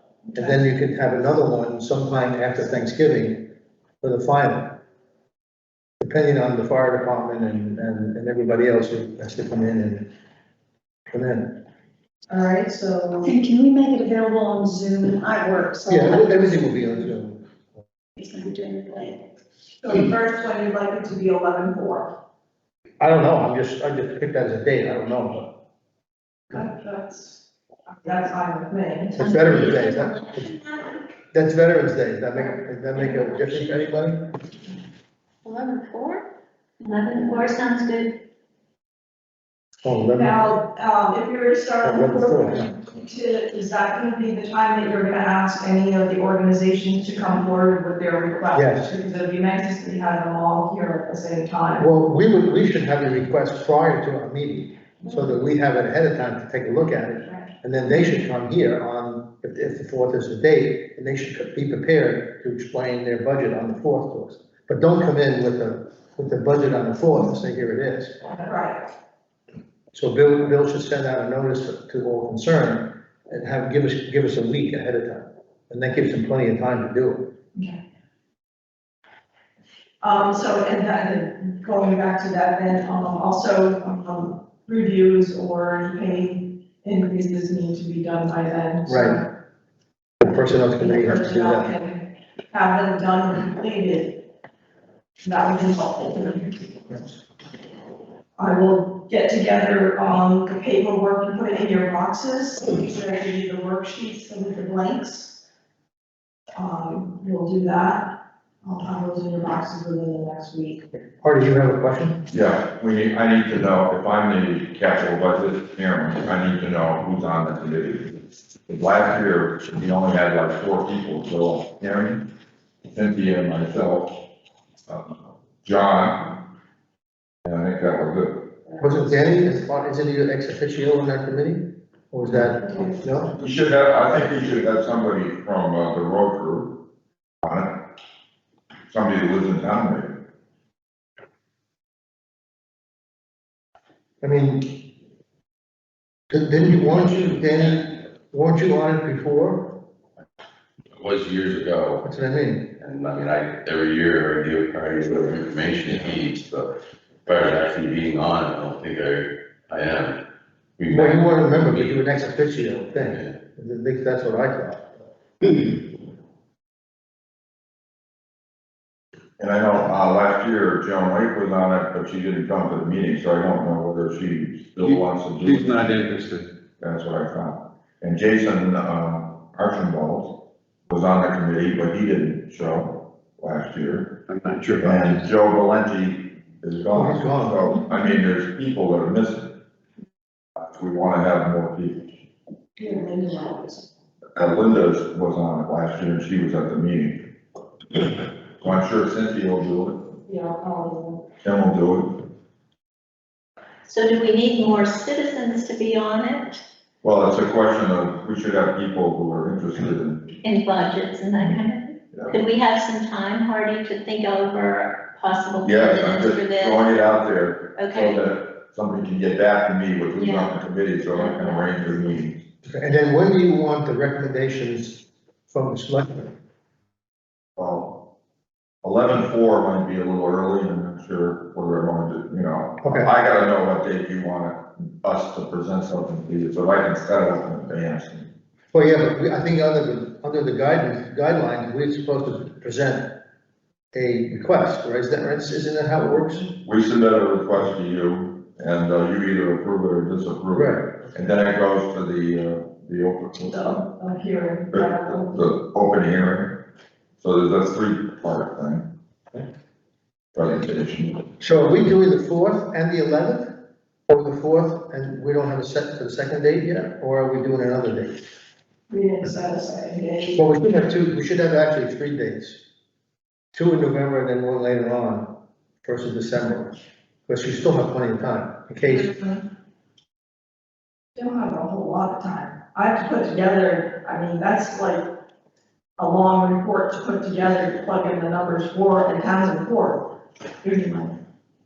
And then you could have another one sometime after Thanksgiving for the final. Depending on the fire department and, and, and everybody else who has to come in and come in. All right, so, And can we make it available on Zoom? I work, so. Yeah, everything will be on Zoom. He's gonna be doing it late. so the first one, you'd like it to be eleven four. I don't know, I'm just, I just picked that as a date, I don't know, That's, that's fine with me. but it's Veterans Day, that- that's Veterans Day, does that make, does that make a difference to anybody? Eleven four? Eleven four sounds good. Oh, eleven, Now, um, if you were to start eleven with four, four, yeah. to, is that gonna be the time that you're gonna ask any of the organizations to come forward with their requests? Yes. Because it'd be nice if we had them all here at the same time. Well, we would, we should have a request prior to our meeting, so that we have it ahead of time to take a look at it. Right. And then they should come here on, if, if the fourth is the date, and they should be prepared to explain their budget on the fourth to us. But don't come in with the, with the budget on the fourth and say, here it is. Right, So Bill, Bill should send out a notice to all concerned and have, give us, give us a week ahead of time. And that gives them plenty of time to do it. um, so, and then, going back to that, then, um, also, um, reviews or pay increases need to be done by then. so- Right. The personnel and committee the has to do personnel that. can have them done and completed. That would be helpful. I will get together, um, the paperwork and put it in your boxes, so I give you the worksheets and with the blanks. Um, we'll do that, I'll have those in your boxes within the next week. Artie, you have a question? Yeah, we, I need to know, if I'm the capital budget chairman, I need to know who's on the committee. Because Last year, we only had like four people, so Aaron, Cynthia, myself, um, John, and I think that was it. Wasn't Danny, is, isn't he ex officio on that committee? Or was that, no? We should have, I think we should have somebody from uh, the road crew on it. Somebody who lives in town, maybe. I mean, di- didn't you, weren't you, Danny, weren't you on it before? It was years ago, That's what I mean. and I mean, I, every year, I give, I give whatever information it needs, but as far as actually being on, I don't think I, I am. We Well, you met, weren't a member, but you were an ex officio thing. and I think that's what I thought. And I know, uh, last year, Joan Lake was on it, but she didn't come to the meeting, so I don't know whether she still wants to do it. He's not interested. That's what I found. And Jason, um, Archibald was on the committee, but he didn't show last year. I'm not sure about And this. Joe Valenti is Oh, gone. he's gone. So, I mean, there's people that are missing. We wanna have more people. Here, Linda, Roberts. Uh, Linda was on it last year, and she was at the meeting. So I'm sure Cynthia will do you know, um, it, Tim will do it. So do we need more citizens to be on it Well, it's a question of, we should have people who are interested in, in budgets and that kind of thing? yeah. Could we have some time, Hardy, to think over possible Yes, I'm candidates just for this? throwing it out there. so Okay, that somebody can get back to me with who's on the committee, so I can arrange their meetings. And then when do you want the recommendations from the selectmen? Well, eleven four might be a little early, I'm not sure whether I want to, you know. Okay, I gotta know what date you want us to present something to you, so I can set it up in advance. well, yeah, but we- I think under the, under the guidance, guidelines, we're supposed to present a request, right? Is that right? Isn't that how it works? We submit a request to you, and uh, you either approve it or disapprove it. Right. And then it goes to the, uh, the open, so, uh, here. the, the open hearing. So there's a three-part thing. Presentation. So are we doing the fourth and the eleventh? Or the fourth, and we don't have a set for the second date yet, or are we doing another date? We didn't set aside a day. Well, we should have two, we should have actually three dates. Two in November and then one later on, first of December. Because you still have plenty of time, in case, Don't have a whole lot of time. I have to put together, I mean, that's like a long report to put together, to plug in the numbers for the town's report.